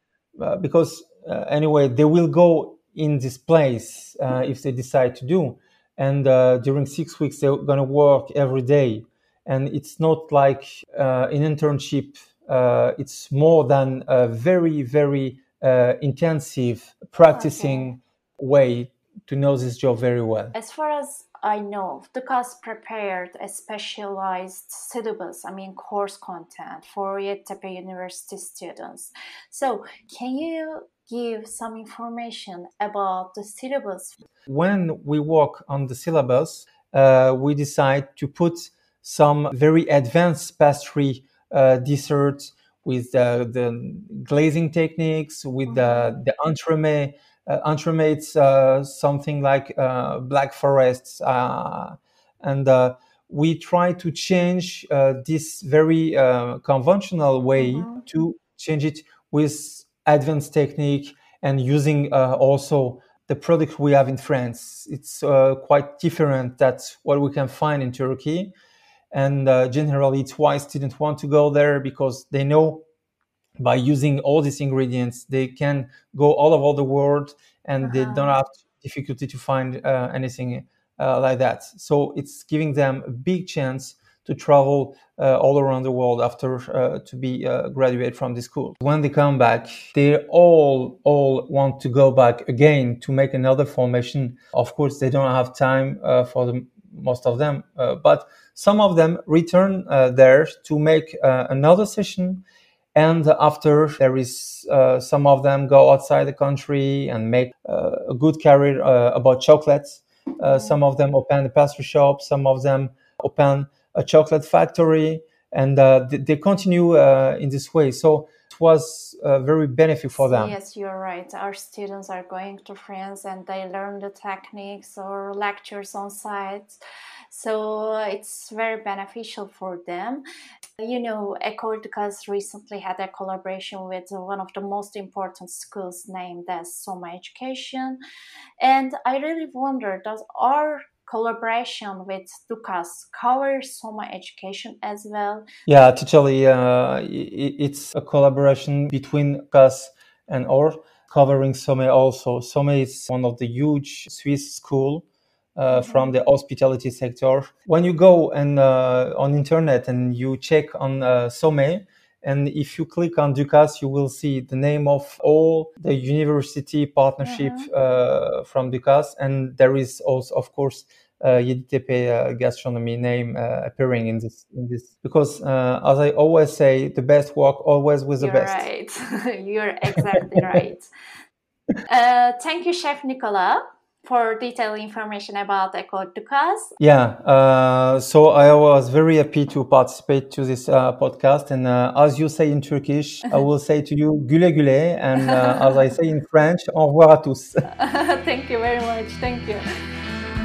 uh, because uh, anyway they will go in this place uh, if they decide to do and uh, during six weeks they're going to work every day and it's not like an internship it's more than a very very intensive practicing okay. way to know this job very well. As far as I know Ducasse prepared a specialized syllabus, I mean course content for Yeditepe University students. So can you give some information about the syllabus? When we work on the syllabus, uh, we decide to put some very advanced pastry uh, desserts with uh, the glazing techniques, with the, the entremet uh, entremets uh, something like uh, black forests, and we try to change this very conventional way mm-hmm. to change it with advanced technique and using also the product we have in France. It's uh, quite different. That's what we can find in Turkey. And uh, generally, it's why students want to go there because they know by using all these ingredients, they can go all over the world and uh-huh. they don't have difficulty to find uh, anything uh, like that. So it's giving them a big chance to travel uh, all around the world after uh, to be uh, graduate from the school. When they come back, they all all want to go back again to make another formation. Of course, they don't have time uh, for the most of them, but some of them return there to make another session and after there is uh, some of them go outside the country and make uh, a good career uh, about chocolates. Uh, some of them open a pastry shop some of them open a chocolate factory and uh, they continue uh, in this way. So it was very benefit for them. Yes you're right. Our students are going to france and they learn the techniques or lectures on site so it's very beneficial for them you know, Ecole Ducasse recently had a collaboration with one of the most important schools named as Sommet Education. And I really wonder, does our collaboration with Ducasse cover Soma Education as well? Yeah, totally. Uh, it's a collaboration between us and OR covering Sommet also. Sommet is one of the huge Swiss school uh, from the hospitality sector. When you go and uh, on internet and you check on uh, Sommet, and if you click on Ducasse, you will see the name of all the university partnership mm-hmm. from Ducasse, and there is also, of course, uh, Yeditepe uh, gastronomy name uh, appearing in this in this because uh, as I always say, the best work always with You're the best. Right, you're exactly right. Uh, thank you, Chef Nicolas for detailed information about Ecole Ducasse. Yeah, uh, so I was very happy to participate to this uh, podcast. And uh, as you say in Turkish, I will say to you güle güle. And uh, as I say in French, au revoir à tous. Thank you very much. Thank you.